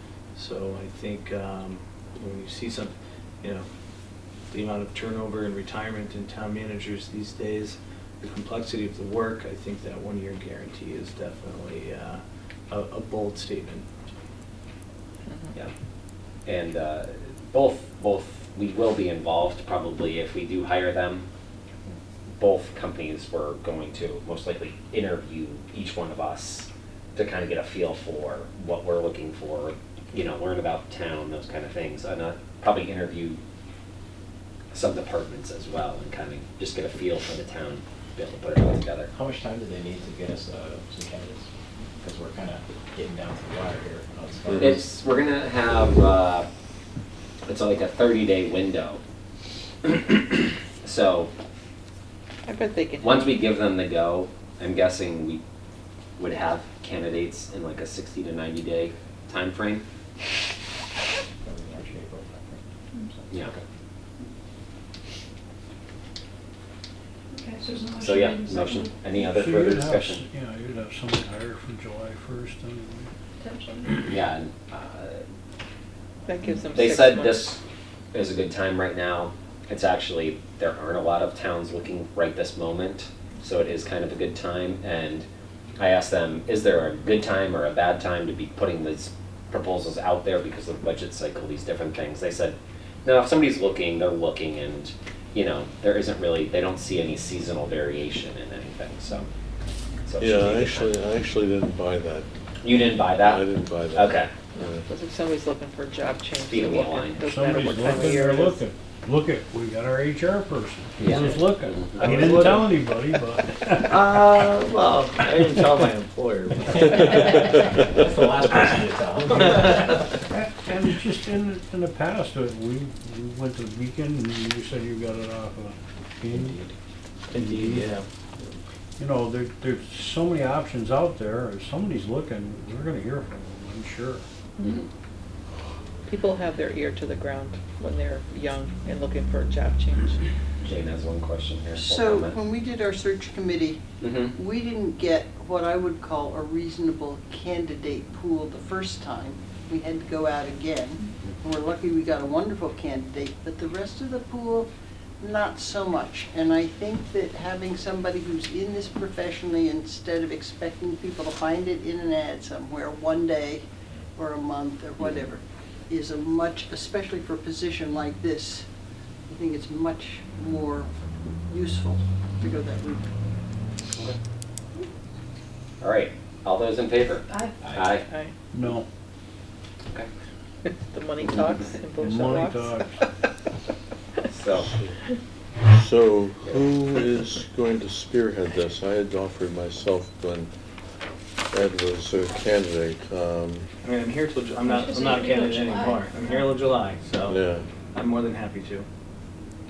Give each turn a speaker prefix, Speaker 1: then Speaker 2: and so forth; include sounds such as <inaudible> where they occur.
Speaker 1: So I think um, when you see some, you know, the amount of turnover and retirement in town managers these days, the complexity of the work, I think that one-year guarantee is definitely uh, a a bold statement.
Speaker 2: Yeah, and uh, both, both, we will be involved probably if we do hire them. Both companies were going to most likely interview each one of us to kind of get a feel for what we're looking for, you know, learn about town, those kind of things. And uh, probably interview some departments as well and kind of just get a feel for the town, be able to put it all together.
Speaker 3: How much time do they need to get us uh, some candidates? Because we're kind of getting down to the wire here. on this one.
Speaker 2: It's, we're gonna have, uh, it's like a thirty day window. So,
Speaker 4: I bet they can.
Speaker 2: once we give them the go, I'm guessing we would have candidates in like a sixty to ninety day time frame.
Speaker 3: Probably March, April, I think. So,
Speaker 2: Yeah.
Speaker 3: okay.
Speaker 5: Okay, so there's a motion.
Speaker 2: So yeah,
Speaker 5: and a second.
Speaker 2: motion, any other
Speaker 6: So
Speaker 2: further
Speaker 6: you'd have s-
Speaker 2: discussion?
Speaker 6: Yeah, you'd have someone hired from July first anyway.
Speaker 5: Potentially.
Speaker 2: Yeah, and, uh,
Speaker 4: That gives them
Speaker 2: They
Speaker 4: six
Speaker 2: said
Speaker 4: months.
Speaker 2: this is a good time right now. It's actually, there aren't a lot of towns looking right this moment, so it is kind of a good time. And I asked them, is there a good time or a bad time to be putting these proposals out there because of the budget cycle, these different things? They said, no, if somebody's looking, they're looking and, you know, there isn't really, they don't see any seasonal variation in anything, so. so it should be a
Speaker 7: Yeah,
Speaker 2: good
Speaker 7: I
Speaker 2: time.
Speaker 7: actually, I actually didn't buy that.
Speaker 2: You didn't buy Uh, that?
Speaker 7: I didn't buy that.
Speaker 2: Okay.
Speaker 7: Yeah.
Speaker 4: Because if somebody's looking for a job change,
Speaker 2: Feet
Speaker 4: they're
Speaker 2: on the
Speaker 4: looking,
Speaker 2: line.
Speaker 6: If
Speaker 4: doesn't matter
Speaker 6: somebody's
Speaker 4: what time of
Speaker 6: looking,
Speaker 4: year
Speaker 6: they're
Speaker 4: it is.
Speaker 6: looking. Look at, we got our HR person. He
Speaker 2: Yeah.
Speaker 6: was looking.
Speaker 2: I
Speaker 6: He
Speaker 2: was
Speaker 6: didn't
Speaker 1: looking.
Speaker 6: tell anybody, but.
Speaker 1: Uh, well, I didn't tell my employer.
Speaker 3: <laughs> That's the last person to tell.
Speaker 6: And it's just in, in the past, uh, we, we went to the weekend and you said you got it off of. Indeed.
Speaker 1: <laughs> Indeed, yeah.
Speaker 6: You know, there, there's so many options out there. If somebody's looking, we're gonna hear from them, I'm sure.
Speaker 4: People have their ear to the ground when they're young and looking for a job change.
Speaker 2: Jane has one question here.
Speaker 8: So when we did our search committee,
Speaker 2: hmm
Speaker 8: we didn't get what I would call a reasonable candidate pool the first time. We had to go out again. And we're lucky we got a wonderful candidate, but the rest of the pool, not so much. And I think that having somebody who's in this professionally, instead of expecting people to find it in an ad somewhere one day or a month or whatever, is a much, especially for a position like this, I think it's much more useful to go that route.
Speaker 2: All right, all those in favor?
Speaker 5: Aye.
Speaker 2: Aye.
Speaker 4: Right?
Speaker 6: No.
Speaker 2: Okay.
Speaker 4: <laughs> The money talks and bullshit
Speaker 6: Money
Speaker 4: walks. <laughs>
Speaker 2: So,
Speaker 7: So who is going to spearhead this? I had offered myself when Ed was a candidate, um,
Speaker 1: I mean, I'm here till, Ju- I'm not,
Speaker 5: Just
Speaker 1: I'm not a
Speaker 5: leave it till
Speaker 1: candidate
Speaker 5: July.
Speaker 1: anymore. I'm here till July, so
Speaker 2: Oh.
Speaker 7: yeah.
Speaker 1: I'm more than happy to.